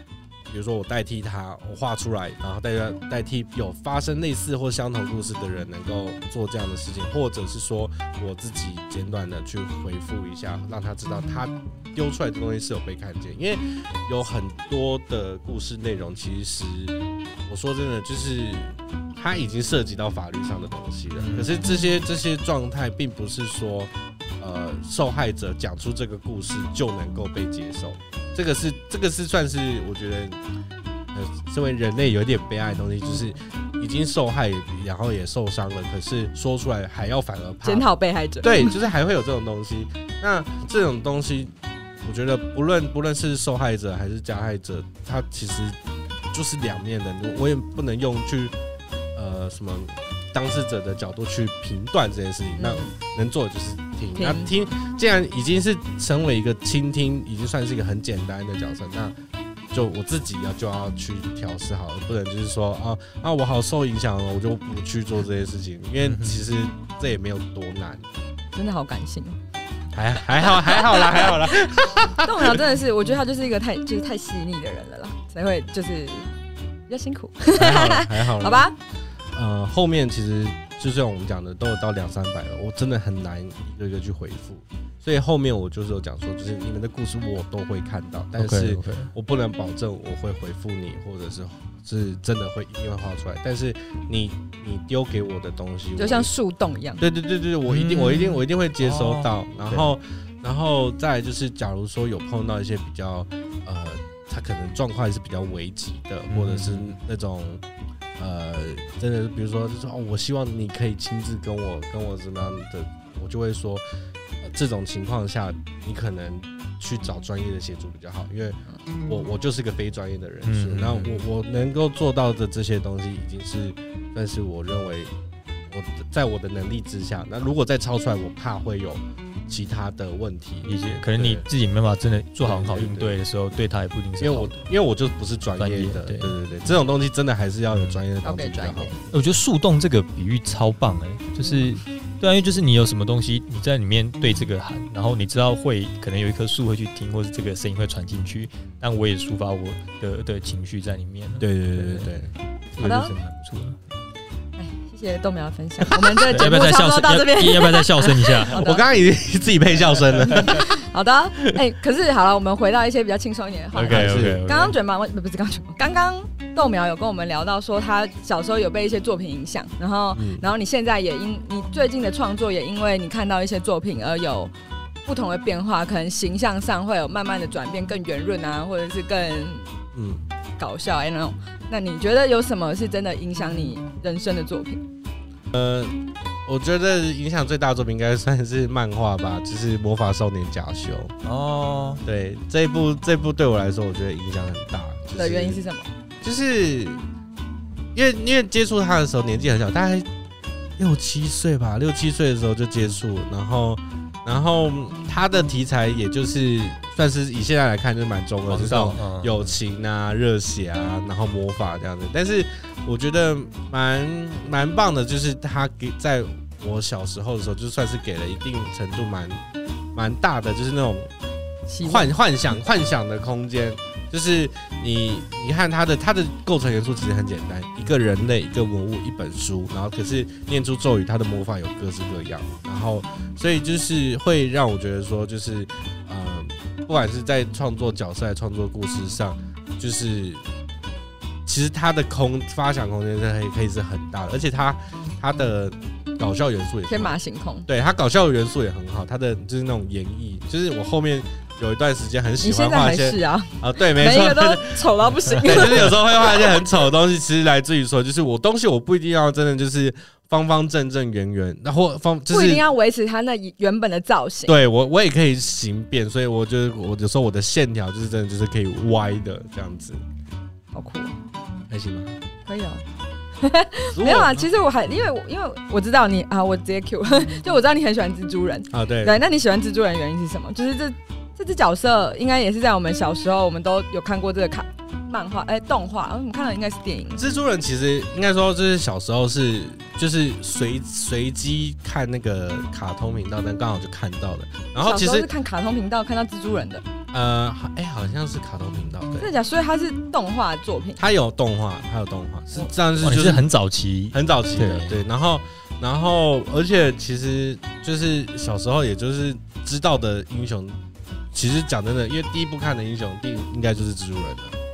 比如说我代替他，我画出来，然后代替代替有发生类似或相同故事的人能够做这样的事情，或者是说我自己简短的去回复一下，让他知道他丢出来的东西是有被看见。因为有很多的故事内容，其实我说真的就是。它已经涉及到法律上的东西了，可是这些这些状态并不是说，呃，受害者讲出这个故事就能够被接受，这个是这个是算是我觉得，呃，身为人类有点悲哀的东西，就是已经受害，然后也受伤了，可是说出来还要反而怕检讨被害者。对，就是还会有这种东西。那这种东西，我觉得不论不论是受害者还是加害者，他其实就是两面的，我我也不能用去呃什么当事者的角度去评断这件事嗯情。嗯那能做的就是听。听那听，既然已经是成为一个倾听，已经算是一个很简单的角色，那就我自己要就要去调试好了，不能就是说啊啊我好受影响了，我就不去做这些事情，因为嗯哼其实这也没有多难。真的好感性哦。还还好还好 啦，还好啦。豆苗真的是，我觉得他就是一个太就是太细腻的人了啦，才会就是比较辛苦，还好啦还好 啦好。吧？呃，后面其实就像我们讲的，都有到两三百了，我真的很难一个一个去回复。所以后面我就是有讲说，就是你们的故事我都会看到，但是 OK，OK 我不能保证我会回复你，或者是是真的会一定会画出来。但是你你丢给我的东西，就我像树洞一样，对对对对，我一定、嗯我一定我一定会接收到。哦然后然后再来就是，假如说有碰到一些比较呃，他可能状况也是比较危急的，嗯或者是那种。呃，真的是，比如说，就是哦，我希望你可以亲自跟我跟我怎么样的，我就会说，呃这种情况下，你可能去找专业的协助比较好，因为我我就是个非专业的人士，嗯嗯那嗯我我能够做到的这些东西，已经是算是我认为我在我的能力之下。那如果再超出来，我怕会有其他的问题，理解，可能你对自己没办法真的做好很好对对应对的时候，对他也不一定因为是好我的。因为我就不是专业的，专业对对对对，这种东西真的还是要有专业的要帮助给比较专好业。。我觉得树洞这个比喻超棒哎、就是对啊，因为就是你有什么东西，你在里面对这个喊，然后你知道会可能有一棵树会去听，或是这个声音会传进去，但我也抒发我的的情绪在里面啊了。对对对对对，这个就真的很不错了。哎，谢谢豆苗的分享，我们这个 要节不目要再差笑不多声？到这边。要要不要再笑声一下？ 好的我刚刚已经自己配笑 声了，好的， 哎、可是好了，我们回到一些比较轻松一点的话题。 OK OK，刚刚卷毛不不是刚刚卷毛，刚刚豆苗有跟我们聊到说，他小时候有被一些作品影响，然后、嗯然后你现在也因你最近的创作也因为你看到一些作品而有不同的变化，可能形象上会有慢慢的转变，更圆润啊，或者是更嗯。搞笑哎、那种。那你觉得有什么是真的影响你人生的作品？呃，我觉得影响最大的作品应该算是漫画吧，就是《魔法少年假修》。哦，对，这一部这一部对我来说，我觉得影响很大。就是的原因是什么？就是因为因为接触他的时候年纪很小，大概六七岁吧，六七岁的时候就接触，然后然后他的题材也就是算是以现在来看就是蛮中二，就是那种嗯友情啊、热血啊，然后魔法这样子。但是我觉得蛮蛮棒的，就是他给在我小时候的时候，就算是给了一定程度蛮蛮大的，就是那种希望幻幻想幻想的空间。就是你，你看它的它的构成元素其实很简单，一个人类，一个文物，一本书，然后可是念出咒语，它的魔法有各式各样，然后所以就是会让我觉得说，就是呃，不管是在创作角色、创作故事上，就是其实它的空发想空间是可以可以是很大的，而且它它的搞笑元素也是天马行空。对他搞笑的元素也很好，他的就是那种演绎，就是我后面有一段时间很喜你欢现在画一还些是啊，啊，对，没每一错个，都丑到不行。 对，就是有时候会画一些很丑的东西，其实来自于说，就是我东西我不一定要真的就是方方正正圆圆，然后方就不一定是要维持他那原本的造型。对我我也可以形变，所以我就是我有时候我的线条就是真的就是可以歪的这样子，好酷哦，还行吗？可以啊。如果没有啊，其实我还因为我因为我知道你啊，我直接 Q，就我 知嗯道你很喜欢蜘蛛人。啊，对，对，那你喜欢蜘蛛人的原因是什么？就是这这只角色应该也是在我们小时候，我们都有看过这个卡漫画，哎、动画，我们看的应该是电影。蜘蛛人其实应该说，就是小时候是就是随随机看那个卡通频道，但刚好就看到了。然后小其时候实是看卡通频道看到蜘蛛人的，呃，好哎、好像是卡通频道，真对，的假？所以它是动画作品。它有动画，它有动画，是哦这样是哇你就是是很早期，很早期的，对对。然后然后呃而且其实就是小时候也就是知道的英雄，其实讲真的，因为第一部看的英雄，第一应该就是蜘蛛人了。